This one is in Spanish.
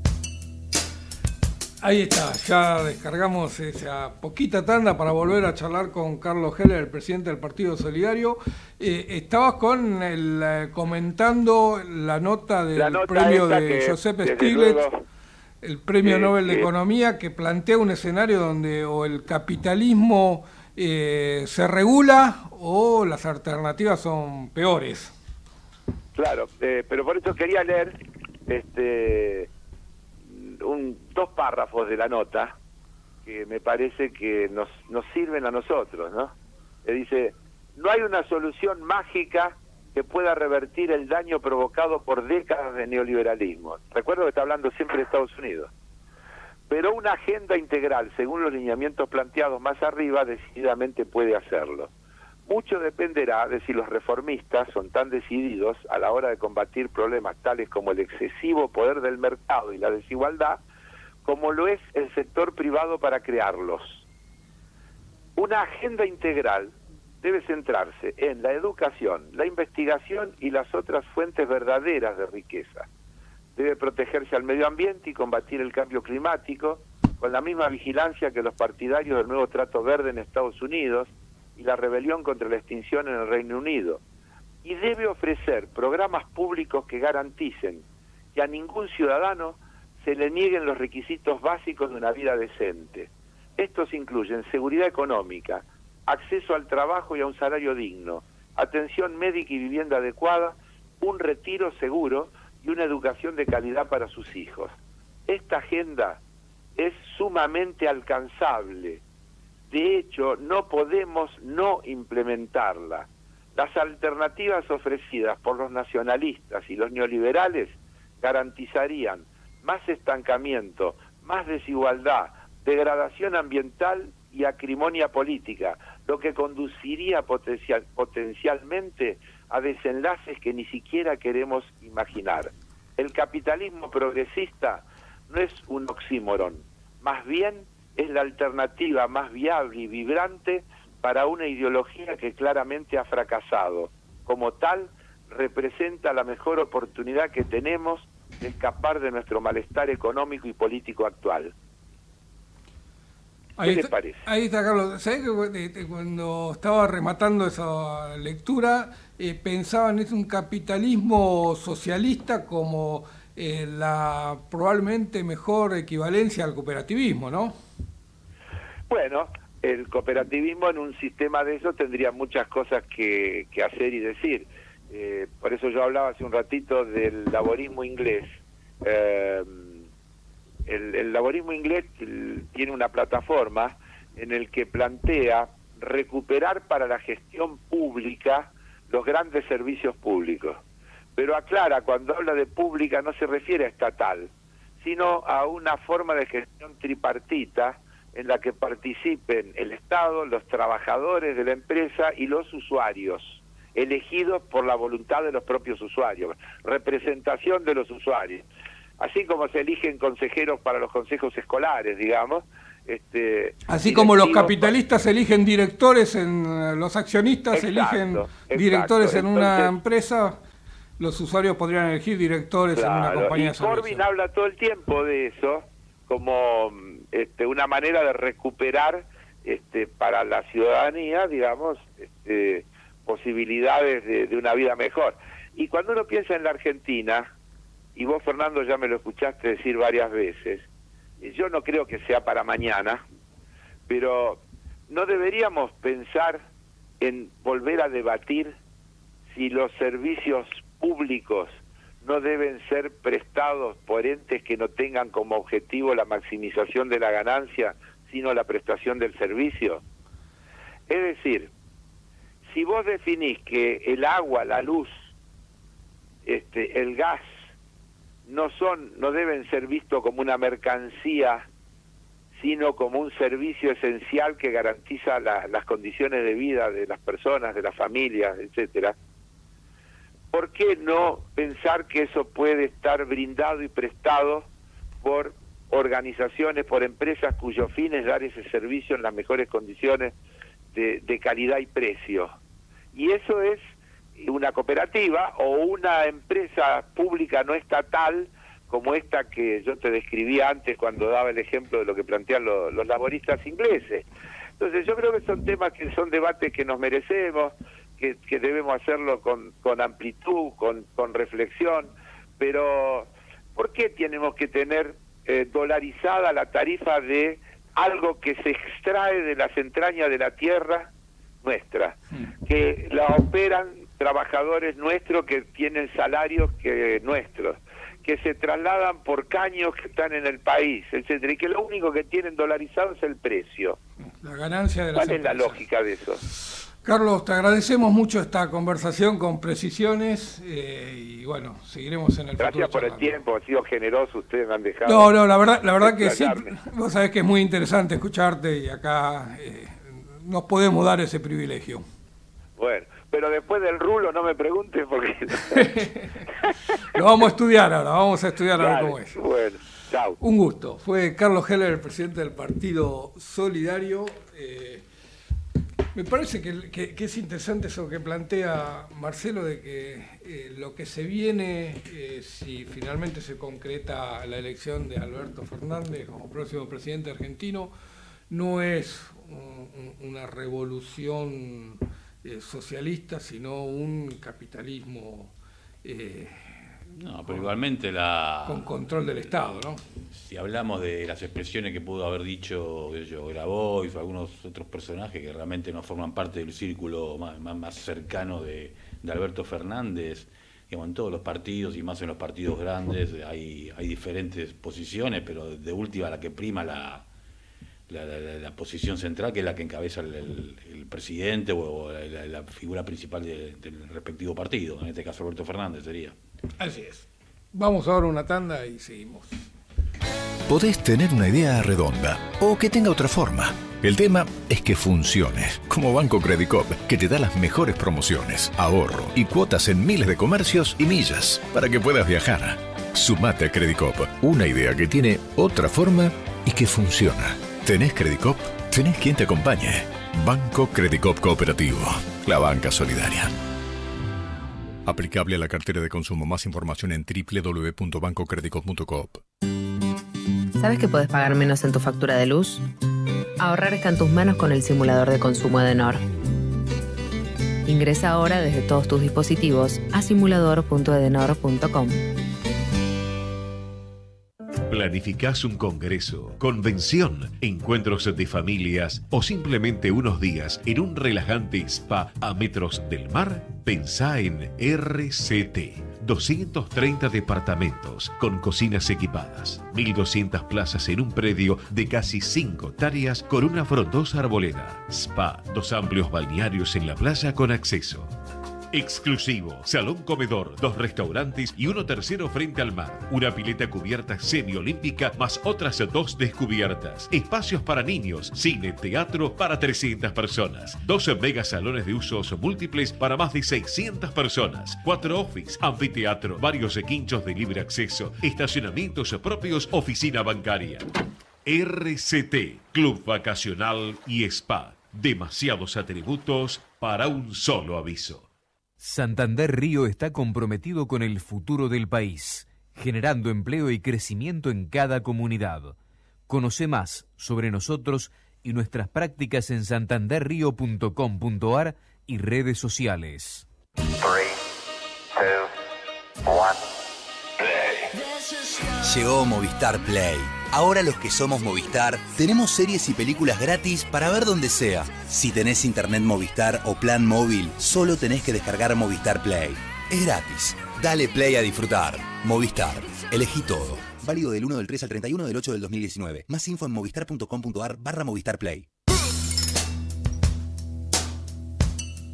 Ahí está, ya descargamos esa poquita tanda para volver a charlar con Carlos Heller, el presidente del Partido Solidario. Eh, estabas con el, eh, comentando la nota del La nota premio de que, desde Stiglitz, luego, el premio eh, Nobel de Economía, que plantea un escenario donde o el capitalismo eh, se regula o las alternativas son peores. Claro, eh, pero por eso quería leer este, un, dos párrafos de la nota que me parece que nos, nos sirven a nosotros, ¿no? Le dice, no hay una solución mágica que pueda revertir el daño provocado por décadas de neoliberalismo. Recuerdo que está hablando siempre de Estados Unidos. Pero una agenda integral, según los lineamientos planteados más arriba, decididamente puede hacerlo. Mucho dependerá de si los reformistas son tan decididos a la hora de combatir problemas tales como el excesivo poder del mercado y la desigualdad, como lo es el sector privado para crearlos. Una agenda integral debe centrarse en la educación, la investigación y las otras fuentes verdaderas de riqueza. Debe protegerse al medio ambiente y combatir el cambio climático con la misma vigilancia que los partidarios del nuevo trato verde en Estados Unidos y la rebelión contra la extinción en el Reino Unido. Y debe ofrecer programas públicos que garanticen que a ningún ciudadano se le nieguen los requisitos básicos de una vida decente. Estos incluyen seguridad económica, acceso al trabajo y a un salario digno, atención médica y vivienda adecuada, un retiro seguro y una educación de calidad para sus hijos. Esta agenda es sumamente alcanzable. De hecho, no podemos no implementarla. Las alternativas ofrecidas por los nacionalistas y los neoliberales garantizarían más estancamiento, más desigualdad, degradación ambiental y acrimonia política, lo que conduciría potencial- potencialmente a desenlaces que ni siquiera queremos imaginar. El capitalismo progresista no es un oxímoron, más bien es la alternativa más viable y vibrante para una ideología que claramente ha fracasado. Como tal, representa la mejor oportunidad que tenemos de escapar de nuestro malestar económico y político actual. ¿Qué Ahí está, parece? ahí está, Carlos. ¿Sabés que de cuando estaba rematando esa lectura, eh, pensaba en un capitalismo socialista como eh, la probablemente mejor equivalencia al cooperativismo, ¿no? Bueno, el cooperativismo en un sistema de eso tendría muchas cosas que, que hacer y decir. Eh, por eso yo hablaba hace un ratito del laborismo inglés. Eh, el, el laborismo inglés tiene una plataforma en el que plantea recuperar para la gestión pública los grandes servicios públicos. Pero aclara, cuando habla de pública no se refiere a estatal, sino a una forma de gestión tripartita en la que participen el Estado, los trabajadores de la empresa y los usuarios, elegidos por la voluntad de los propios usuarios, representación de los usuarios. Así como se eligen consejeros para los consejos escolares, digamos. Este, Así como los capitalistas eligen directores, en eh, los accionistas Exacto, eligen exacto. directores en una empresa, los usuarios podrían elegir directores en una compañía y. Corbyn habla todo el tiempo de eso como mm, este, una manera de recuperar este, para la ciudadanía, digamos, este, posibilidades de, de una vida mejor. Y cuando uno piensa en la Argentina, y vos Fernando ya me lo escuchaste decir varias veces, y yo no creo que sea para mañana, pero no deberíamos pensar en volver a debatir si los servicios públicos no deben ser prestados por entes que no tengan como objetivo la maximización de la ganancia, sino la prestación del servicio. Es decir, si vos definís que el agua, la luz, este, el gas no son, no deben ser vistos como una mercancía, sino como un servicio esencial que garantiza la- las condiciones de vida de las personas, de las familias, etcétera. ¿Por qué no pensar que eso puede estar brindado y prestado por organizaciones, por empresas cuyo fin es dar ese servicio en las mejores condiciones de, calidad y precio? Y eso es una cooperativa o una empresa pública no estatal como esta que yo te describí antes cuando daba el ejemplo de lo que plantean lo- los laboristas ingleses. Entonces yo creo que son temas que son debates que nos merecemos, que, que debemos hacerlo con, con amplitud, con, con reflexión, pero ¿por qué tenemos que tener eh, dolarizada la tarifa de algo que se extrae de las entrañas de la tierra nuestra, que la operan trabajadores nuestros que tienen salarios que nuestros, que se trasladan por caños que están en el país, etcétera, y que lo único que tienen dolarizado es el precio. La ganancia de las ¿Cuál es la lógica de eso? Carlos, te agradecemos mucho esta conversación con precisiones eh, y bueno, seguiremos en el Gracias futuro. por el tiempo, ha sido generoso, ustedes me han dejado. No, no, la verdad, la verdad que sí. explayarme. Vos sabés que es muy interesante escucharte y acá eh, nos podemos dar ese privilegio. Bueno, pero después del rulo no me preguntes porque... Lo vamos a estudiar ahora, vamos a estudiar a ver Dale, cómo es. Bueno, chao. Un gusto. Fue Carlos Heller, el presidente del Partido Solidario. Eh, me parece que, es interesante eso que plantea Marcelo de que eh, lo que se viene, eh, si finalmente se concreta la elección de Alberto Fernández como próximo presidente argentino, no es un- un- una revolución eh, socialista, sino un capitalismo No, pero igualmente la... con control del Estado, ¿no? Si hablamos de las expresiones que pudo haber dicho yo, Grabois o algunos otros personajes que realmente no forman parte del círculo más, más- más cercano de, de Alberto Fernández, digamos, en todos los partidos y más en los partidos grandes hay, hay diferentes posiciones, pero de última la que prima la, la, la- la- la posición central, que es la que encabeza el, el- el presidente o, o la, la- la figura principal de- del respectivo partido, en este caso Alberto Fernández sería. Así es. Vamos ahora a una tanda y seguimos. Podés tener una idea redonda o que tenga otra forma. El tema es que funcione, como Banco Credicop, que te da las mejores promociones, ahorro y cuotas en miles de comercios y millas para que puedas viajar. Sumate a Credicop, una idea que tiene otra forma y que funciona. ¿Tenés Credicop? Tenés quien te acompañe. Banco Credicop Cooperativo, la banca solidaria. Aplicable a la cartera de consumo. Más información en www.bancocredicop.coop. ¿Sabes que puedes pagar menos en tu factura de luz? Ahorrar está en tus manos con el simulador de consumo de Enor. Ingresa ahora desde todos tus dispositivos a simulador.edenor.com. Planificás un congreso, convención, encuentros de familias o simplemente unos días en un relajante spa a metros del mar? Pensá en RCT. 230 departamentos con cocinas equipadas, 1.200 plazas en un predio de casi 5 hectáreas con una frondosa arboleda, spa, dos amplios balnearios en la playa con acceso. Exclusivo, salón comedor, dos restaurantes y uno tercero frente al mar. Una pileta cubierta semiolímpica más otras dos descubiertas. Espacios para niños, cine, teatro para 300 personas. 12 mega salones de usos múltiples para más de 600 personas. Cuatro office, anfiteatro, varios quinchos de libre acceso, estacionamientos propios, oficina bancaria. RCT, Club Vacacional y Spa. Demasiados atributos para un solo aviso. Santander Río está comprometido con el futuro del país, generando empleo y crecimiento en cada comunidad. Conoce más sobre nosotros y nuestras prácticas en santanderrío.com.ar y redes sociales. Llegó Movistar Play. Ahora los que somos Movistar tenemos series y películas gratis para ver donde sea. Si tenés internet Movistar o plan móvil, solo tenés que descargar Movistar Play. Es gratis. Dale play a disfrutar. Movistar. Elegí todo. Válido del 1 del 3 al 31 del 8 del 2019. Más info en movistar.com.ar barra Movistar Play.